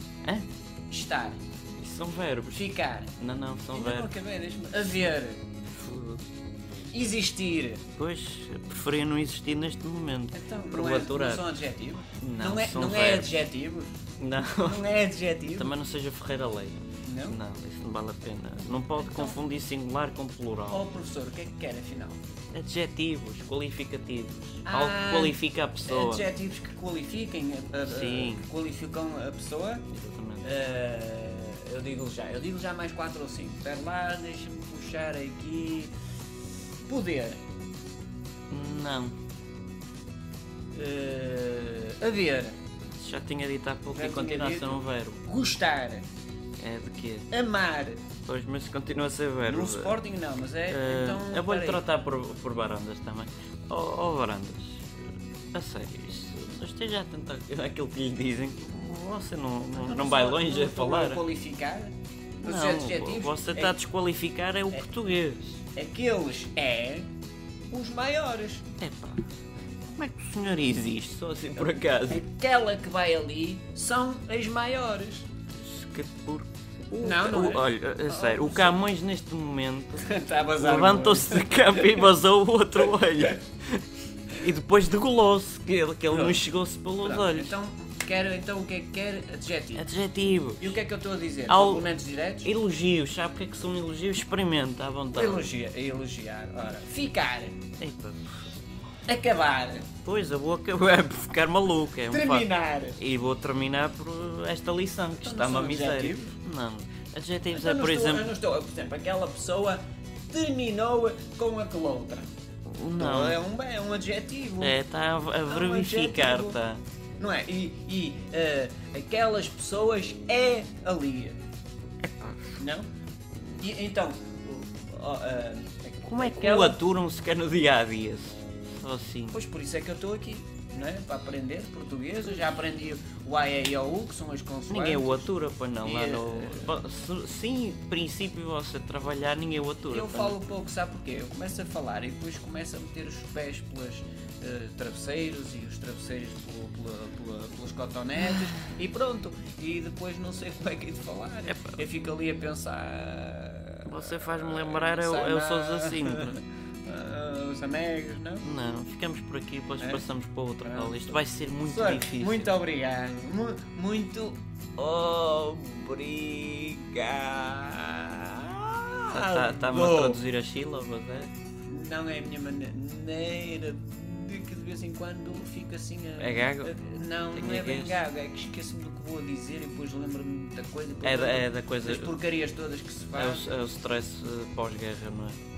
Hã? estar, Isso são verbos. ficar. Não, não, são Ainda não verbos. acabei, deixa-me. Haver, existir. Pois, preferia não existir neste momento. Então, por um não, é, não aturar. são adjetivos? Não, é, são não é verbos. adjetivo? Não. Não é adjetivo? Também não seja Ferreira Leite. Não? Então. Não, isso não vale a pena. Não pode confundir singular com plural. Oh, professor, o que é que quer afinal? Adjetivos, qualificativos. Oh. Ah, Algo que qualifica a pessoa. Adjetivos que qualifiquem a, a- a- Sim. que qualificam a pessoa? Exatamente. Eh, eu digo já, eu digo já mais 4 ou 5. Espera lá, deixa-me puxar aqui. Poder. Não, Eh, haver. já tinha dito há pouco Já e tinha continua a ser dito. um verbo. Gostar. É de quê? Amar. Pois, mas continua a ser verbo. No Sporting não, mas é. Eh, então, eu vou-lhe peraí. tratar por, por varandas também. Oh, oh, varandas, a sério, isso, esteja atento à- àquilo que lhe dizem. Você não, não, não vai sou- longe não é a sou falar. eu qualificar? Os Não, adjetivos? você É- está a desqualificar é o português. Aqueles é. Os maiores. Epá, como é que o senhor existe só assim É. por acaso? Aquela que vai ali são as maiores. Que por... o, Não, não o- é. Olha, a sério, o Camões neste momento Está Tá a bazar levantou-se de campo e vazou o outro olho. E depois degolou-se, que ele, que ele não chegou-se pelos Pronto, olhos. Então, quero, então o que é que quer? Adjetivo. Adjetivo. E o que é que eu estou a dizer? Ao- Complementos diretos? Elogios, sabe o que é que são elogios? Experimenta à vontade. Elogia, elogiar. Ora, ficar, Epa, acabar, pois a boca vai ficar maluca. É um facto. terminar. E vou terminar por esta lição, que Então está não uma são miséria. adjetivos? Então, Não. Adjetivos Eu é, não por estou- exemplo. Eu não estou, por exemplo, aquela pessoa terminou com aquela outra. Não. É um, é um adjetivo. É, está a, a um verificar, adjetivo. tá. Não é? E, e, eh, aquelas pessoas é ali. Não? E, então. o- o- eh, Como é que o aquela- aturam sequer no dia a dia? Só assim. Pois por isso é que eu estou aqui, não é? Para aprender português, eu já aprendi o A, E, I, O, U, que são as consoantes. Ninguém é o atura, pois não, lá E, no... eh, Bo- se- Se em princípio você trabalhar, ninguém o atura. Eu pois falo pouco, sabe porquê? Eu começo a falar e depois começo a meter os pés pelas eh, travesseiros e os travesseiros pelo- pela- pela- pelas cotonetes e pronto. E depois não sei como é que é de falar. Eu fico ali a pensar. eh, não. Você faz-me lembrar, eu, eu sou Zacimbra. Ah, Os amegas, não? Não, ficamos por aqui, depois É? passamos para outra Pronto. aula. Isto vai ser muito Senhor, difícil. Tá, Muito obrigado. Mu- muito obrigado. Está-me tá, a traduzir as sílabas, é? Não é a minha maneira de que de vez em quando fico assim a. É gago? a- não, Tenho não é bem gaguez. gago, é que esqueço-me do que vou dizer e depois lembro-me da coisa. e depois É da, é lembro-me da coisa. Das porcarias todas que se É faz. o, é o stress eh, pós-guerra, não é?